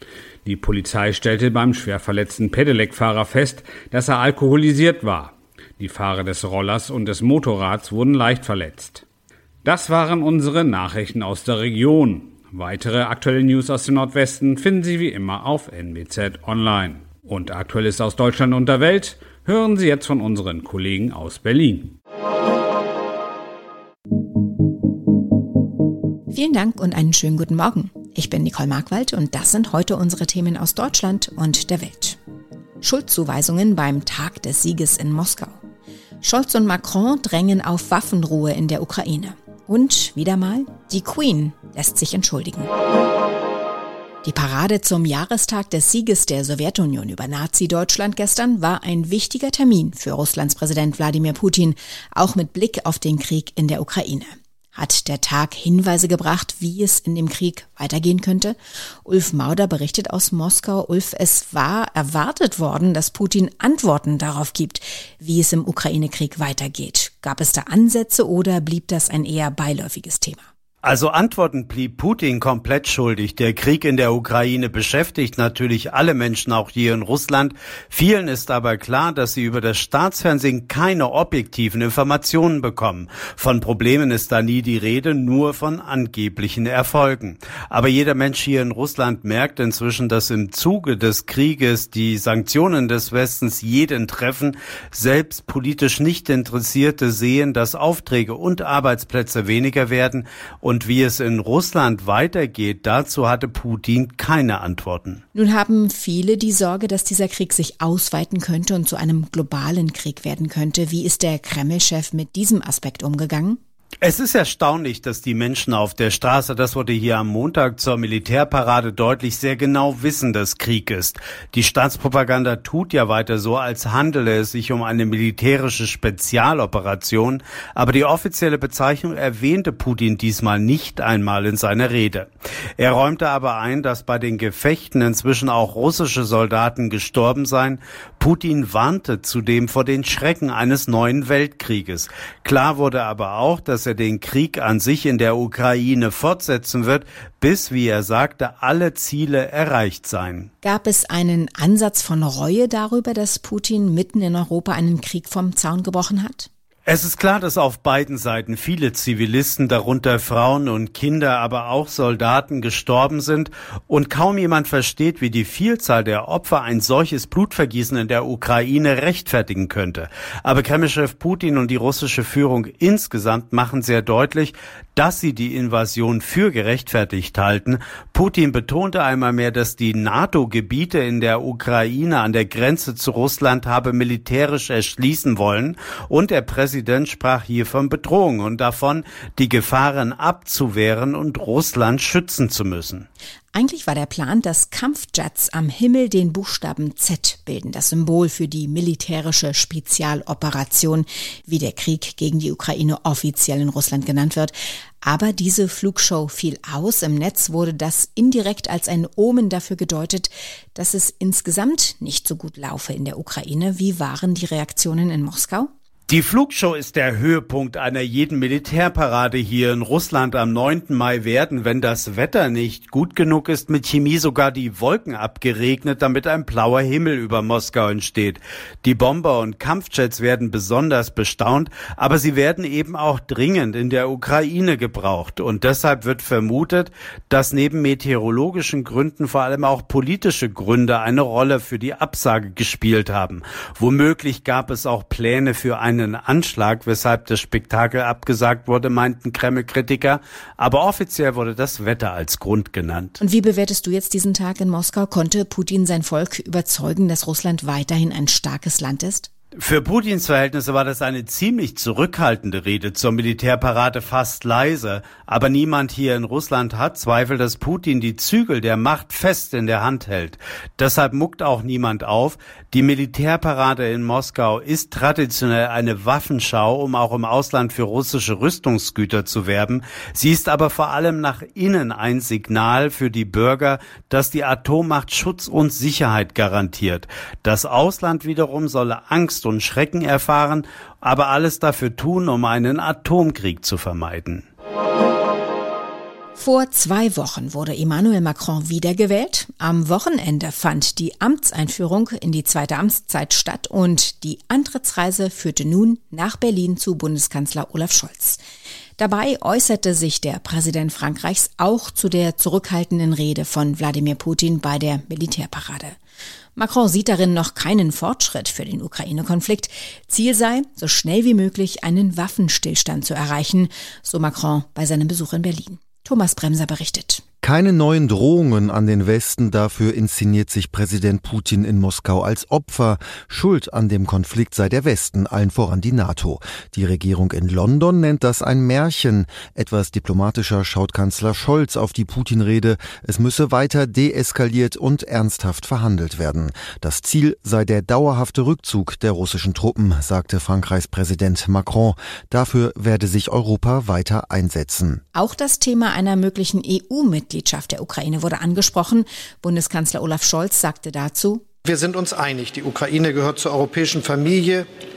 Die Polizei stellte beim schwer verletzten Pedelec-Fahrer fest, dass er alkoholisiert war. Die Fahrer des Rollers und des Motorrads wurden leicht verletzt. Das waren unsere Nachrichten aus der Region. Weitere aktuelle News aus dem Nordwesten finden Sie wie immer auf NBZ Online. Und Aktuelles aus Deutschland und der Welt hören Sie jetzt von unseren Kollegen aus Berlin. Vielen Dank und einen schönen guten Morgen. Ich bin Nicole Markwald und das sind heute unsere Themen aus Deutschland und der Welt. Schuldzuweisungen beim Tag des Sieges in Moskau. Scholz und Macron drängen auf Waffenruhe in der Ukraine. Und wieder mal, die Queen lässt sich entschuldigen. Die Parade zum Jahrestag des Sieges der Sowjetunion über Nazi-Deutschland gestern war ein wichtiger Termin für Russlands Präsident Wladimir Putin, auch mit Blick auf den Krieg in der Ukraine. Hat der Tag Hinweise gebracht, wie es in dem Krieg weitergehen könnte? Ulf Mauder berichtet aus Moskau. Ulf, es war erwartet worden, dass Putin Antworten darauf gibt, wie es im Ukraine-Krieg weitergeht. Gab es da Ansätze oder blieb das ein eher beiläufiges Thema? Also Antworten blieb Putin komplett schuldig. Der Krieg in der Ukraine beschäftigt natürlich alle Menschen, auch hier in Russland. Vielen ist aber klar, dass sie über das Staatsfernsehen keine objektiven Informationen bekommen. Von Problemen ist da nie die Rede, nur von angeblichen Erfolgen. Aber jeder Mensch hier in Russland merkt inzwischen, dass im Zuge des Krieges die Sanktionen des Westens jeden treffen. Selbst politisch nicht Interessierte sehen, dass Aufträge und Arbeitsplätze weniger werden und wie es in Russland weitergeht, dazu hatte Putin keine Antworten. Nun haben viele die Sorge, dass dieser Krieg sich ausweiten könnte und zu einem globalen Krieg werden könnte. Wie ist der Kreml-Chef mit diesem Aspekt umgegangen? Es ist erstaunlich, dass die Menschen auf der Straße, das wurde hier am Montag zur Militärparade deutlich, sehr genau wissen, dass Krieg ist. Die Staatspropaganda tut ja weiter so, als handele es sich um eine militärische Spezialoperation, aber die offizielle Bezeichnung erwähnte Putin diesmal nicht einmal in seiner Rede. Er räumte aber ein, dass bei den Gefechten inzwischen auch russische Soldaten gestorben seien. Putin warnte zudem vor den Schrecken eines neuen Weltkrieges. Klar wurde aber auch, dass er den Krieg an sich in der Ukraine fortsetzen wird, bis, wie er sagte, alle Ziele erreicht seien. Gab es einen Ansatz von Reue darüber, dass Putin mitten in Europa einen Krieg vom Zaun gebrochen hat? Es ist klar, dass auf beiden Seiten viele Zivilisten, darunter Frauen und Kinder, aber auch Soldaten gestorben sind und kaum jemand versteht, wie die Vielzahl der Opfer ein solches Blutvergießen in der Ukraine rechtfertigen könnte. Aber Kremlchef Putin und die russische Führung insgesamt machen sehr deutlich, dass sie die Invasion für gerechtfertigt halten. Putin betonte einmal mehr, dass die NATO-Gebiete in der Ukraine an der Grenze zu Russland habe militärisch erschließen wollen und der Präsident sprach hier von Bedrohung und davon, die Gefahren abzuwehren und Russland schützen zu müssen. Eigentlich war der Plan, dass Kampfjets am Himmel den Buchstaben Z bilden, das Symbol für die militärische Spezialoperation, wie der Krieg gegen die Ukraine offiziell in Russland genannt wird. Aber diese Flugshow fiel aus. Im Netz wurde das indirekt als ein Omen dafür gedeutet, dass es insgesamt nicht so gut laufe in der Ukraine. Wie waren die Reaktionen in Moskau? Die Flugshow ist der Höhepunkt einer jeden Militärparade hier in Russland am 9. Mai werden, wenn das Wetter nicht gut genug ist, mit Chemie sogar die Wolken abgeregnet, damit ein blauer Himmel über Moskau entsteht. Die Bomber und Kampfjets werden besonders bestaunt, aber sie werden eben auch dringend in der Ukraine gebraucht. Und deshalb wird vermutet, dass neben meteorologischen Gründen vor allem auch politische Gründe eine Rolle für die Absage gespielt haben. Womöglich gab es auch Pläne für ein einen Anschlag, weshalb das Spektakel abgesagt wurde, meinten Kreml-Kritiker. Aber offiziell wurde das Wetter als Grund genannt. Und wie bewertest du jetzt diesen Tag in Moskau? Konnte Putin sein Volk überzeugen, dass Russland weiterhin ein starkes Land ist? Für Putins Verhältnisse war das eine ziemlich zurückhaltende Rede zur Militärparade, fast leise. Aber niemand hier in Russland hat Zweifel, dass Putin die Zügel der Macht fest in der Hand hält. Deshalb muckt auch niemand auf. Die Militärparade in Moskau ist traditionell eine Waffenschau, um auch im Ausland für russische Rüstungsgüter zu werben. Sie ist aber vor allem nach innen ein Signal für die Bürger, dass die Atommacht Schutz und Sicherheit garantiert. Das Ausland wiederum solle Angst Angst und Schrecken erfahren, aber alles dafür tun, um einen Atomkrieg zu vermeiden. Vor zwei Wochen wurde Emmanuel Macron wiedergewählt. Am Wochenende fand die Amtseinführung in die zweite Amtszeit statt und die Antrittsreise führte nun nach Berlin zu Bundeskanzler Olaf Scholz. Dabei äußerte sich der Präsident Frankreichs auch zu der zurückhaltenden Rede von Wladimir Putin bei der Militärparade. Macron sieht darin noch keinen Fortschritt für den Ukraine-Konflikt. Ziel sei, so schnell wie möglich einen Waffenstillstand zu erreichen, so Macron bei seinem Besuch in Berlin. Thomas Bremser berichtet. Keine neuen Drohungen an den Westen, dafür inszeniert sich Präsident Putin in Moskau als Opfer. Schuld an dem Konflikt sei der Westen, allen voran die NATO. Die Regierung in London nennt das ein Märchen. Etwas diplomatischer schaut Kanzler Scholz auf die Putin-Rede. Es müsse weiter deeskaliert und ernsthaft verhandelt werden. Das Ziel sei der dauerhafte Rückzug der russischen Truppen, sagte Frankreichs Präsident Macron. Dafür werde sich Europa weiter einsetzen. Auch das Thema einer möglichen EU-Mitgliedschaft Mitgliedschaft der Ukraine wurde angesprochen. Bundeskanzler Olaf Scholz sagte dazu, wir sind uns einig, die Ukraine gehört zur europäischen Familie.